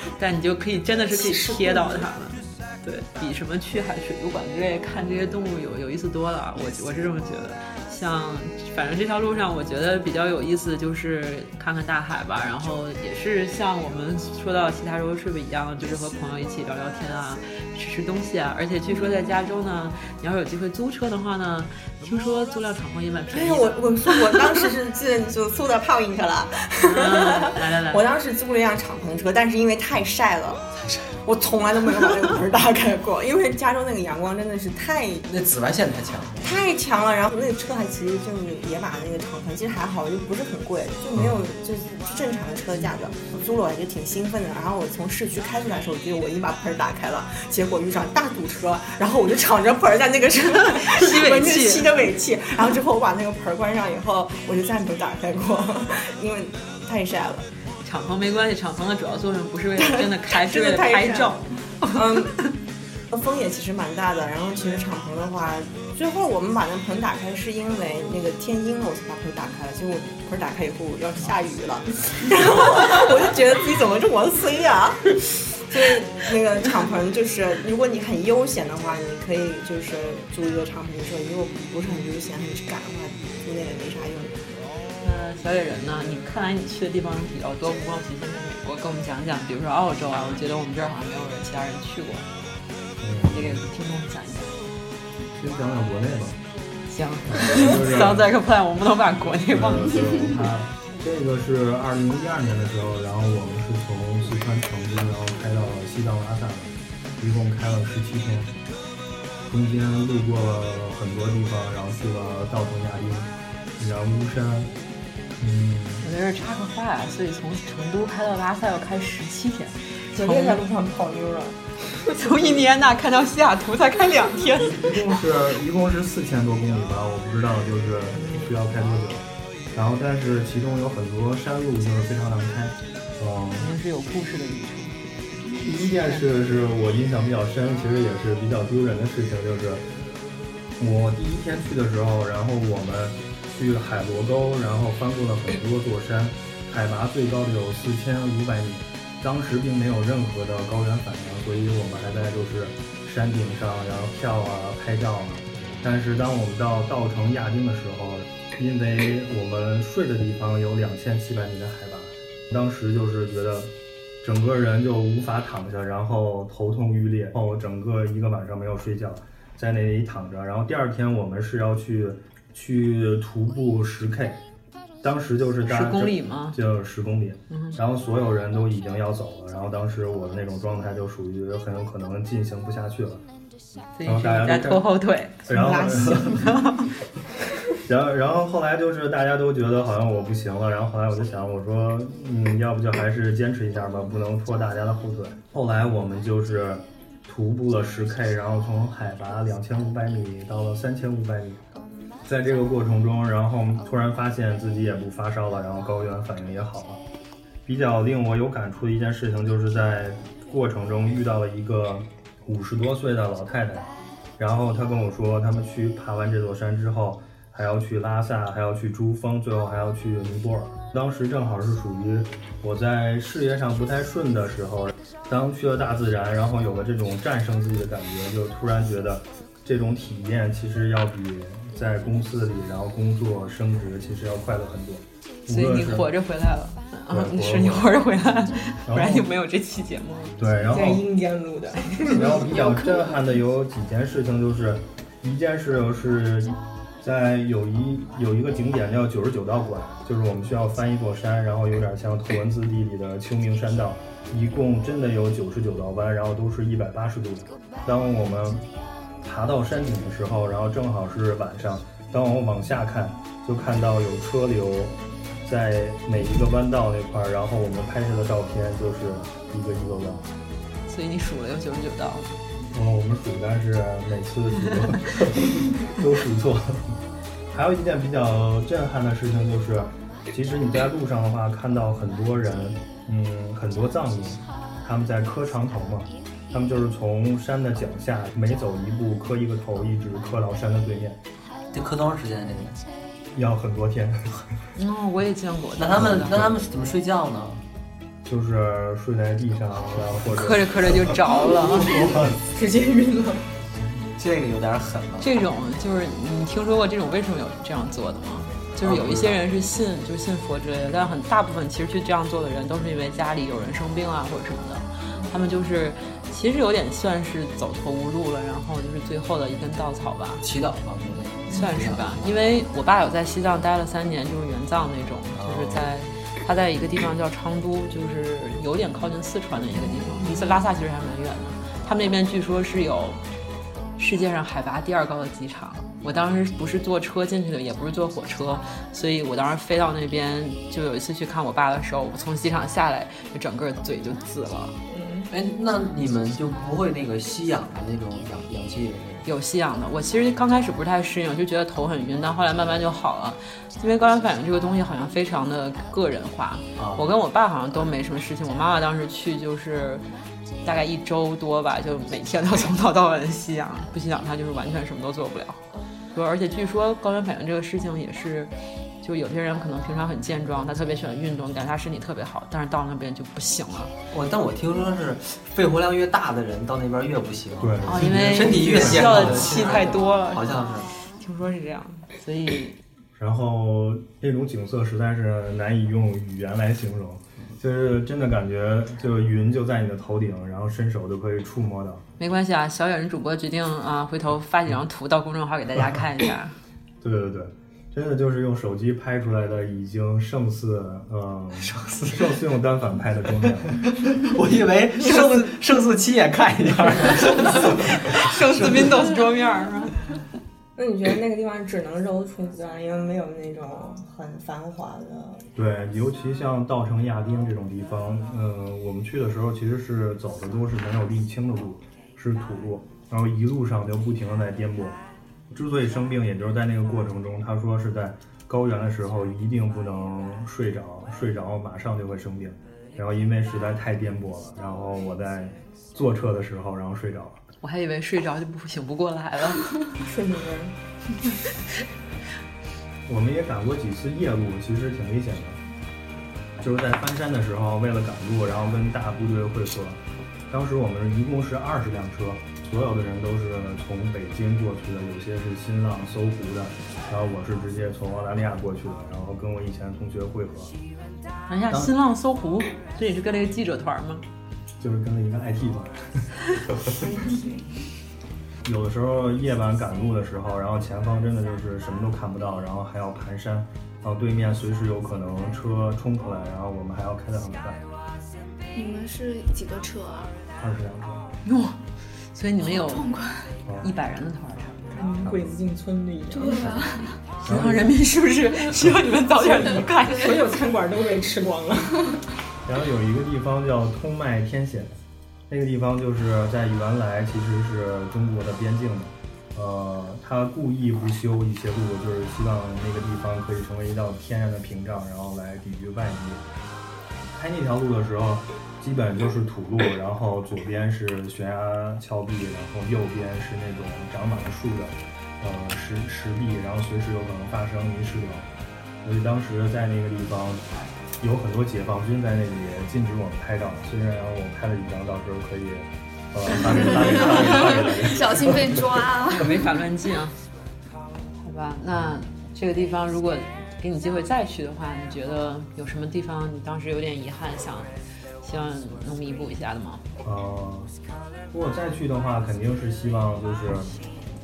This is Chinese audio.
但你就可以真的是可以贴到它们。对比什么去海水族馆之类看这些动物有有意思多了，啊我我是这么觉得。像反正这条路上，我觉得比较有意思的就是看看大海吧，然后也是像我们说到其他 road trip 一样，就是和朋友一起聊聊天啊，吃吃东西啊。而且据说在加州呢，你要是有机会租车的话呢，听说租辆敞篷也蛮哎便宜呀，的。我我说我当时是记得就搜到泡 ink 了，嗯来来来，我当时租了一辆敞篷车，但是因为太晒了，我从来都没有把这个门打开过，因为加州那个阳光真的是太那紫外线太强了，太强了，然后那个车还其实就是也把那个敞篷，其实还好，就不是很贵，就没有嗯就是正常的车的价格。我租了我还就挺兴奋的，然后我从市区开出来的时候，我觉得我已经把盆儿打开了，结果遇上大堵车，然后我就敞着盆儿在那个车 吸尾 气闻着吸着尾气，然后之后我把那个盆儿关上以后，我就再也没有打开过，因为太晒了。敞篷没关系，敞篷的主要作用不是为了真的 开，是为了真的太拍远照。嗯， 风也其实蛮大的。然后其实敞篷的话，最后我们把那盆打开，是因为那个天阴了，我才把盆打开了。结果盆打开以后要下雨了， 然后我就觉得自己怎么这么衰呀、啊 所以那个敞篷就是，如果你很悠闲的话，你可以就是租一个敞篷车；如果不是很悠闲、很赶的话，租那个也没啥用。嗯那小野人呢？你看来你去的地方比较多，不光局限在美国，跟我们讲讲，比如说澳洲啊，我觉得我们这儿好像没有人其他人去过，也给听众讲一讲。先讲讲国内吧。行 就是，Sounds like a plan，我们不能把国内忘记。对，我怕这个是二零一二年的时候，然后我们是从四川成都，然后开到西藏拉萨，一共开了十七天，中间路过了很多地方，然后去了稻城亚丁，然后巫山，嗯，我在这儿插个话啊，所以从成都开到拉萨要开十七天，昨从天在路上泡妞了， 从印第安纳开到西雅图才开两天。一共是一共是四千多公里吧，我不知道就是需要开多久，然后但是其中有很多山路就是非常难开，嗯。肯定是有故事的旅程。第一件事是我印象比较深，其实也是比较丢人的事情，就是我第一天去的时候，然后我们去海螺沟，然后翻过了很多座山，海拔最高的有四千五百米，当时并没有任何的高原反应，所以我们还在就是山顶上，然后跳啊、拍照啊。但是当我们到稻城亚丁的时候，因为我们睡的地方有两千七百米的海拔，当时就是觉得整个人就无法躺下，然后头痛欲裂，然后整个一个晚上没有睡觉，在那里躺着。然后第二天我们是要去去徒步十 K，当时就是大十公里吗就是十公里。然后所有人都已经要走了，然后当时我的那种状态就属于很有可能进行不下去了。所以然后是大家你在都拖后腿， 然后拉稀， 然后然后后来就是大家都觉得好像我不行了，然后后来我就想，我说，嗯，要不就还是坚持一下吧，不能拖大家的后腿。后来我们就是徒步了十 K，然后从海拔两千五百米到了三千五百米。在这个过程中，然后突然发现自己也不发烧了，然后高原反应也好了，比较令我有感触的一件事情，就是在过程中遇到了一个五十多岁的老太太，然后她跟我说，他们去爬完这座山之后，还要去拉萨，还要去珠峰，最后还要去尼泊尔。当时正好是属于我在事业上不太顺的时候，当去了大自然，然后有了这种战胜自己的感觉，就突然觉得这种体验其实要比在公司里然后工作升职其实要快乐很多。所以你活着回来了对啊活！着你回是来你活着回来了，后不然就没有这期节目了。对，然后在阴间录的，然后比较震撼的有几件事情，就是一件事情是在有一有一个景点叫九十九道馆，就是我们需要翻一座山，然后有点像图文字 D 里的秋名山道，一共真的有九十九道弯，然后都是一百八十度的。当我们爬到山顶的时候，然后正好是晚上，当我往下看，就看到有车流在每一个弯道那块儿，然后我们拍摄的照片就是一个一个弯。所以你数了有九十九道，然后我们数，但是每次 数都数错。还有一件比较震撼的事情就是，其实你在路上的话，看到很多人，嗯，很多藏民，他们在磕长头嘛，他们就是从山的脚下每走一步磕一个头，一直磕到山的对面，得磕多长时间这个？要很多天，哦，我也见过。那他们当那然他们怎么睡觉呢？就是睡在地上，然后或磕着者磕着就着了。 直接晕了。这个有点狠了。这种就是你听说过这种为什么有这样做的吗？就是有一些人是信，就是信佛之类的，但很大部分其实去这样做的人都是因为家里有人生病啊或者什么的，他们就是其实有点算是走投无路了，然后就是最后的一根稻草吧，祈祷吧，对不对算是吧。因为我爸有在西藏待了三年，就是援藏那种，就是在他在一个地方叫昌都，就是有点靠近四川的一个地方，离拉萨其实还蛮远的。他们那边据说是有世界上海拔第二高的机场。我当时不是坐车进去的，也不是坐火车，所以我当时飞到那边，就有一次去看我爸的时候，我从机场下来，就整个嘴就紫了。哎，那你们就不会那个吸氧的那种氧氧气的那有吸氧的。我其实刚开始不太适应，就觉得头很晕，但后来慢慢就好了。因为高原反应这个东西好像非常的个人化，啊我跟我爸好像都没什么事情。我妈妈当时去就是大概一周多吧，就每天都 从早到晚地吸氧，不吸氧她就是完全什么都做不了。对，而且据说高原反应这个事情也是。就有些人可能平常很健壮，他特别喜欢运动，感觉他身体特别好，但是到那边就不行了个。我但我听说是肺活量越大的人到那边越不行。对，啊，因为身体越需健要康的气太多了，好像是。听说是这样，所以然后那种景色实在是难以用语言来形容，就是真的感觉就云就在你的头顶，然后伸手就可以触摸到。没关系啊，小野人主播决定啊，回头发几张图到公众号给大家看一 下。对对对，真的就是用手机拍出来的，已经胜似嗯胜似胜似用单反拍的桌面了。 我以为 胜胜似亲眼看一 下。胜似 Windows 桌面儿是吧？那你觉得那个地方只能揉出一段，因为没有那种很繁华的。对，尤其像稻城亚丁这种地方，呃，我们去的时候其实是走的都是没有沥青的路，是土路，然后一路上就不停的在颠簸。之所以生病，也就是在那个过程中，他说是在高原的时候一定不能睡着，睡着马上就会生病。然后因为实在太颠簸了，然后我在坐车的时候，然后睡着了。我还以为睡着就不醒不过来了。睡美人，我们也赶过几次夜路，其实挺危险的。就是在翻山的时候，为了赶路，然后跟大部队会合。当时我们一共是二十辆车，所有的人都是从北京过去的，有些是新浪、搜狐的，然后我是直接从澳大利亚过去的，然后跟我以前同学会合，等一下，新浪、搜狐，这也是跟那个记者团吗？就是跟了一个 IT 团。有的时候夜晚赶路的时候，然后前方真的就是什么都看不到，然后还要盘山，然后对面随时有可能车冲出来，然后我们还要开得很快，你们是几个车啊？二十辆车。哟、所以你们有一啊百人的团儿差嗯，鬼子进村里一样。不多。银行人民是不是 希望你们早点离开？ 所有餐馆都被吃光了。然后有一个地方叫通麦天险，那个地方就是在原来其实是中国的边境嘛，呃，他故意不修一些路，就是希望那个地方可以成为一道天然的屏障，然后来抵御外敌。开那条路的时候，基本就是土路，然后左边是悬崖峭壁，然后右边是那种长满了树的，呃石石壁，然后随时有可能发生泥石流。所以当时在那个地方，有很多解放军在那里禁止我们拍照，虽然我拍了几张，到时候可以呃发给发给发给发给大家。小心被抓。可没法乱进啊。好吧，那这个地方如果给你机会再去的话，你觉得有什么地方你当时有点遗憾，想希望能弥补一下的吗？呃，如果再去的话，肯定是希望就是